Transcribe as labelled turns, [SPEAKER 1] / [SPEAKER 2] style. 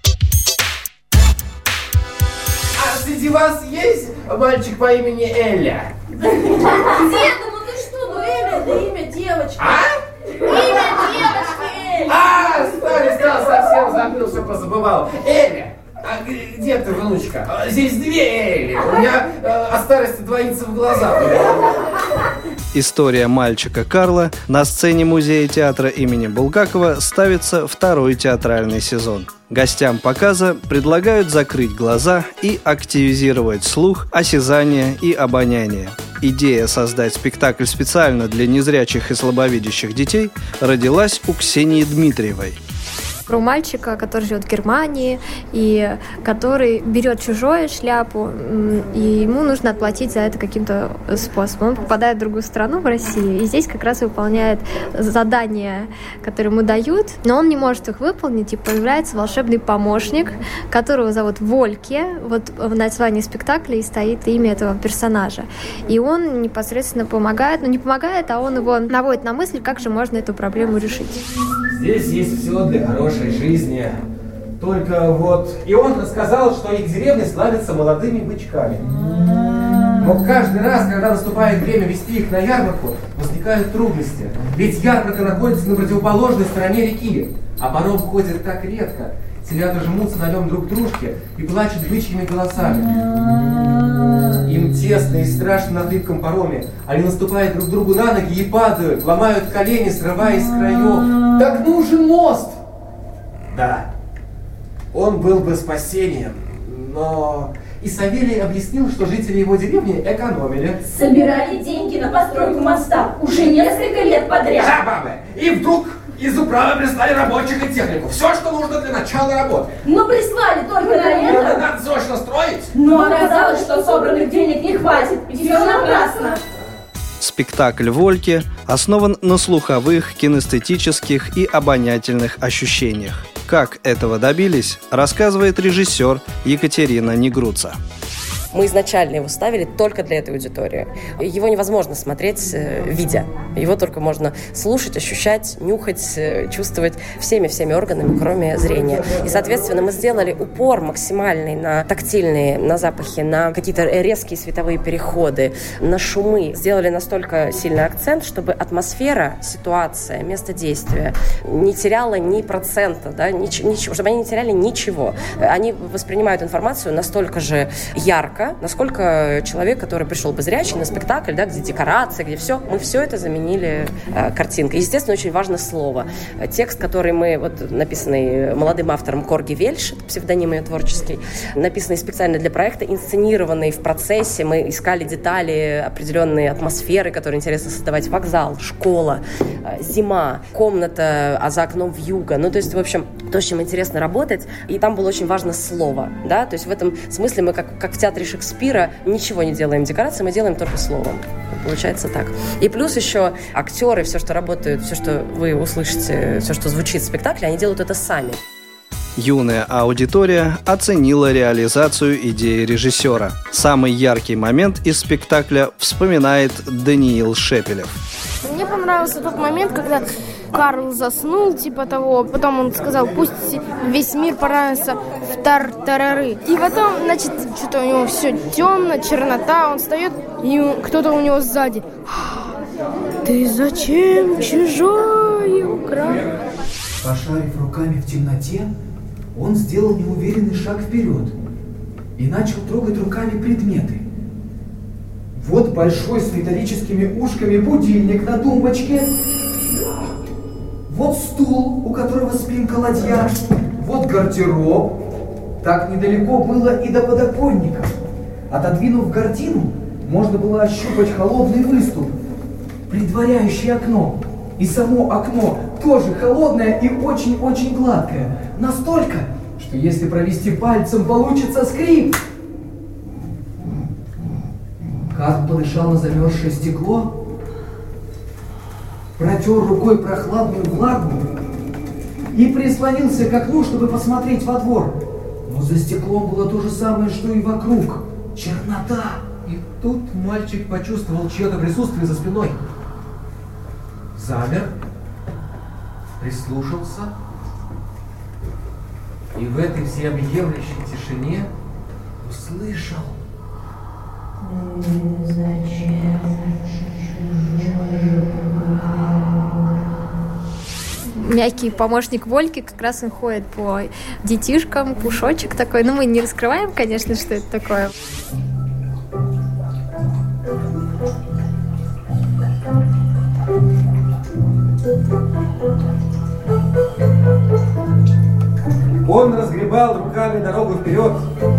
[SPEAKER 1] А среди вас есть мальчик по имени Эля?
[SPEAKER 2] Деда, ну ты что, ну Эля, это имя девочки.
[SPEAKER 1] А?
[SPEAKER 2] Имя девочки Эля.
[SPEAKER 1] А, старый стал, совсем забыл, все позабывал. Эля, а где ты, внучка? А, Здесь две Эли. У меня э, от старости двоится в глазах.
[SPEAKER 3] История мальчика Карла на сцене музея театра имени Булгакова ставится второй театральный сезон. Гостям показа предлагают закрыть глаза и активизировать слух, осязание и обоняние. Идея создать спектакль специально для незрячих и слабовидящих детей родилась у Ксении Дмитриевой.
[SPEAKER 4] Про мальчика, который живет в Германии и который берет чужую шляпу, и ему нужно отплатить за это каким-то способом. Он попадает в другую страну, в Россию, и здесь как раз выполняет задания, которые ему дают, но он не может их выполнить, и появляется волшебный помощник, которого зовут Вольке. Вот в названии спектакля и стоит имя этого персонажа. И он непосредственно помогает, ну не помогает, а он его наводит на мысль, как же можно эту проблему решить.
[SPEAKER 1] Здесь есть все для хорошей жизни. Только вот... И он рассказал, что их деревня славится молодыми бычками. Но каждый раз, когда наступает время вести их на ярмарку, возникают трудности. Ведь ярмарка находится на противоположной стороне реки, а паром ходит так редко. Телята жмутся на нем друг к дружке и плачут бычьими голосами. Им тесно и страшно на хлипком пароме. Они наступают друг другу на ноги и падают, ломают колени, срываясь с краев. Так нужен мост! Да, он был бы спасением, но... И Савелий объяснил, что жители его деревни экономили.
[SPEAKER 2] Собирали деньги на постройку моста уже несколько лет подряд.
[SPEAKER 1] Да, бабы! И вдруг из управы прислали рабочих и технику. Все, что нужно для начала работы.
[SPEAKER 2] Но прислали только на это.
[SPEAKER 1] Надо срочно строить.
[SPEAKER 2] Но оказалось, что собранных денег не хватит. И все напрасно.
[SPEAKER 3] Спектакль «Вольки» основан на слуховых, кинестетических и обонятельных ощущениях. Как этого добились, рассказывает режиссер Екатерина Негруца.
[SPEAKER 5] Мы изначально его ставили только для этой аудитории. Его невозможно смотреть, э, видя. Его только можно слушать, ощущать, нюхать, э, чувствовать всеми-всеми органами, кроме зрения. И, соответственно, мы сделали упор максимальный на тактильные, на запахи, на какие-то резкие световые переходы, на шумы. Сделали настолько сильный акцент, чтобы атмосфера, ситуация, место действия не теряла ни процента, да, нич- ничего, чтобы они не теряли ничего. Они воспринимают информацию настолько же ярко, насколько человек, который пришел бы зрячий на спектакль, да, где декорации, где все, мы все это заменили э, картинкой. Естественно, очень важно слово. Текст, который мы, вот написанный молодым автором Корги Вельш, псевдоним ее творческий, написанный специально для проекта, инсценированный в процессе, мы искали детали, определенные атмосферы, которые интересно создавать. Вокзал, школа, э, зима, комната, а за окном вьюга. Ну, то есть, в общем, то, с чем интересно работать. И там было очень важно слово, да, то есть в этом смысле мы, как, как в театре Шекспира, ничего не делаем декорации, мы делаем только словом. Получается так. И плюс еще актеры, все, что работают, все, что вы услышите, все, что звучит в спектакле, они делают это сами.
[SPEAKER 3] Юная аудитория оценила реализацию идеи режиссера. Самый яркий момент из спектакля вспоминает Даниил Шепелев.
[SPEAKER 6] Мне понравился тот момент, когда Карл заснул, типа того. Потом он сказал, пусть весь мир понравится в тартарары. И потом, значит, что-то у него все темно, чернота, он встает, и кто-то у него сзади. Ты зачем чужое украл?
[SPEAKER 7] Пошарив руками в темноте, он сделал неуверенный шаг вперед и начал трогать руками предметы. Вот большой с металлическими ушками будильник на тумбочке. Вот стул, у которого спинка ладья. Вот гардероб. Так недалеко было и до подоконника. Отодвинув гардину, можно было ощупать холодный выступ, предваряющий окно. И само окно тоже холодное и очень-очень гладкое. Настолько, что если провести пальцем, получится скрип. Карл подышал на замерзшее стекло, протер рукой прохладную влагу и прислонился к окну, чтобы посмотреть во двор. Но за стеклом было то же самое, что и вокруг. Чернота.
[SPEAKER 1] И тут мальчик почувствовал чье-то присутствие за спиной. Замер. прислушался, и в этой всеобъемлющей тишине услышал.
[SPEAKER 4] Мягкий помощник Вольки, как раз он ходит по детишкам, пушочек такой. Ну, мы не раскрываем, конечно, что это такое.
[SPEAKER 1] Он разгребал руками дорогу вперед